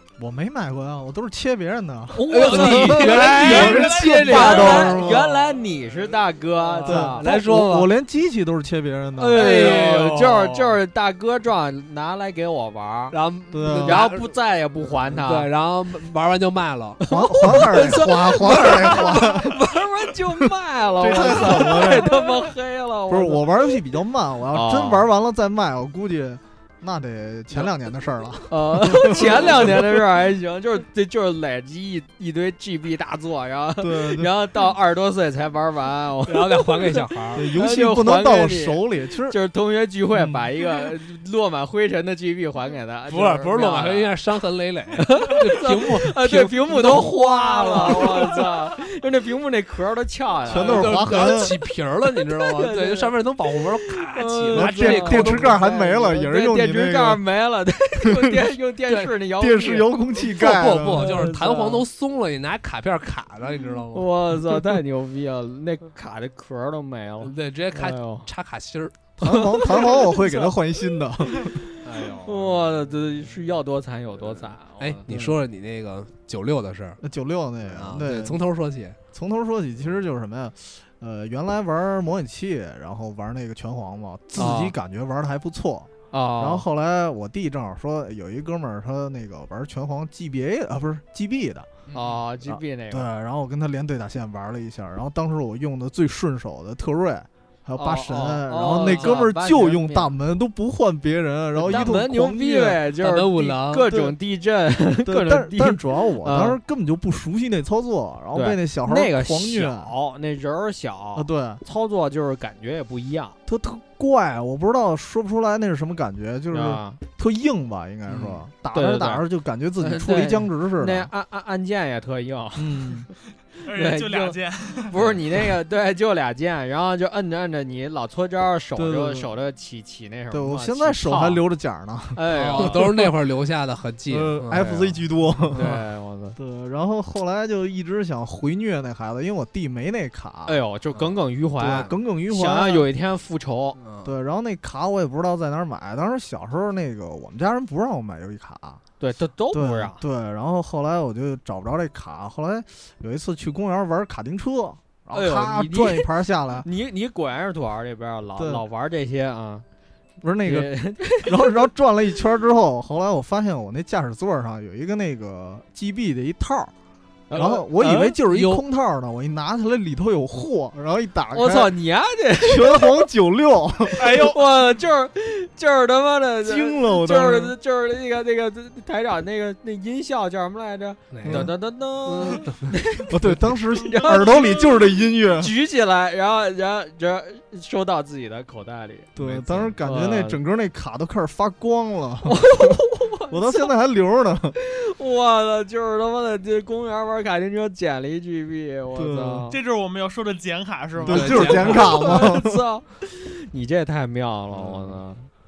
我没买过啊呀，我都是切别人的。哎我原来有人切这原大个，刀是来吗原来你是大哥，对操！来说吧哦我我连机器都是切别人的。哎哎呦，呦就是就是大哥撞拿来给我玩儿，然后对 啊然后不再也不还他，对，然后玩完就 卖了。还还还得花，还还得花。玩完就卖了，我这太操，狠了太他 妈黑了！不是操我玩游戏比较慢，我要哦真玩完了再卖，我估计那得前两年的事儿了。 呃，前两年的事儿还行，就是这就是累积一一堆 GB 大作，然后 对对然后到二十多岁才玩完，我 然后再还给小孩儿，对，游那戏就不能还到给我你手里。其实就是同学聚会嗯把一 个落满灰尘的 GB 还给他，不是不是乱买，有灰尘，点伤痕累累， 这屏幕啊，对，屏幕都花了，我操，就那屏幕那壳儿都翘下来了，全都是划痕然后起皮儿了，你知道吗？对对对，对上面从保护膜咔起呃了，我知这这道抠电都池盖还没了，也是用电你池那盖儿个没了，对 用电用电视那遥控电器视遥控器盖的。不不不，就是弹簧我操都松了，你拿卡片卡着，你知道吗？ 我操，太牛逼了！那卡的壳儿都没了，嗯对，直接哎卡呦，插卡芯儿。弹簧弹簧我会给他换一新的。哎呦，哇，这是要多惨有多惨！啊嗯哎我，你说说你那个九六的事儿九六那啊个，？对，从头说起。从头说起，其实就是什么呀？呃，原来玩模拟器，然后玩那个拳皇嘛，自己感觉玩的还不错。啊，然后后来我弟正好说，有一哥们儿他那个玩拳皇 GBA 的啊，不是 GB 的，啊，GB 那对。个然后我跟他连对打线玩了一下，然后当时我用的最顺手的特瑞。还有八神，哦哦然后那哥们儿就用大门，都不换别人，然后一大通门牛狂逼虐 呗，就大是门五地郎各种地震，各 对，种但地但主要我啊当时根本就不熟悉那操作，然后对被那小孩那个儿狂虐啊，小，那人儿小，对，操作就是感觉也不一样，特特怪，我不知道说不出来那是什么感觉，就是吧？特硬吧，应该说打对嗯对着打着就感觉自己呃出了一对僵直似那的，按按按键也 特硬，嗯，而且对就俩就键，不是你那个对，就俩键，然后就摁着摁着你老搓招，手对对就对手就起起那什么嘛。对我现起在手泡还，留着茧儿呢，哎 呦，都是那会儿留下的痕迹。呃嗯哎 FC 居多，对，我操，对，然后后来就一直想回虐那孩子，因为我弟没那卡哎，呦，就耿耿于怀啊对，，耿耿于怀，想要有一天复仇，嗯对，然后那卡我也不知道在哪儿买，当时小时候那个我们家人不让我买游戏卡，对，都都对不让。对，然后后来我就找不着这卡，后来有一次去公园玩卡丁车，然哎呦后咔你转一盘下 来，你你果然是土豪这边儿老对老玩这些啊，不是那个，也然后然后转了一圈之后，后来我发现我那驾驶座上有一个那个 GB 的一套儿，呃然后 我以为就是一有空套儿呢，我一拿起来里头有货，然后一打开，呃我操你丫这，拳皇九六，哎呦，我就是就是他妈的惊了我就当时，是就是那个那个台长那个那音效叫什么来着？哪噔噔个噔噔， 哦对，当时然后耳朵里就是这音乐，举起来，然后然后然后收到自己的口袋里。对，当时感觉那哇整个那卡都开始发光了，我到现在还留着呢。我操，就是他妈的这公园玩卡丁车捡了一 GB，我对操！这就是我们要说的剪卡是吗？对，对就是剪剪卡嘛。 我操！你这也太妙了，我操！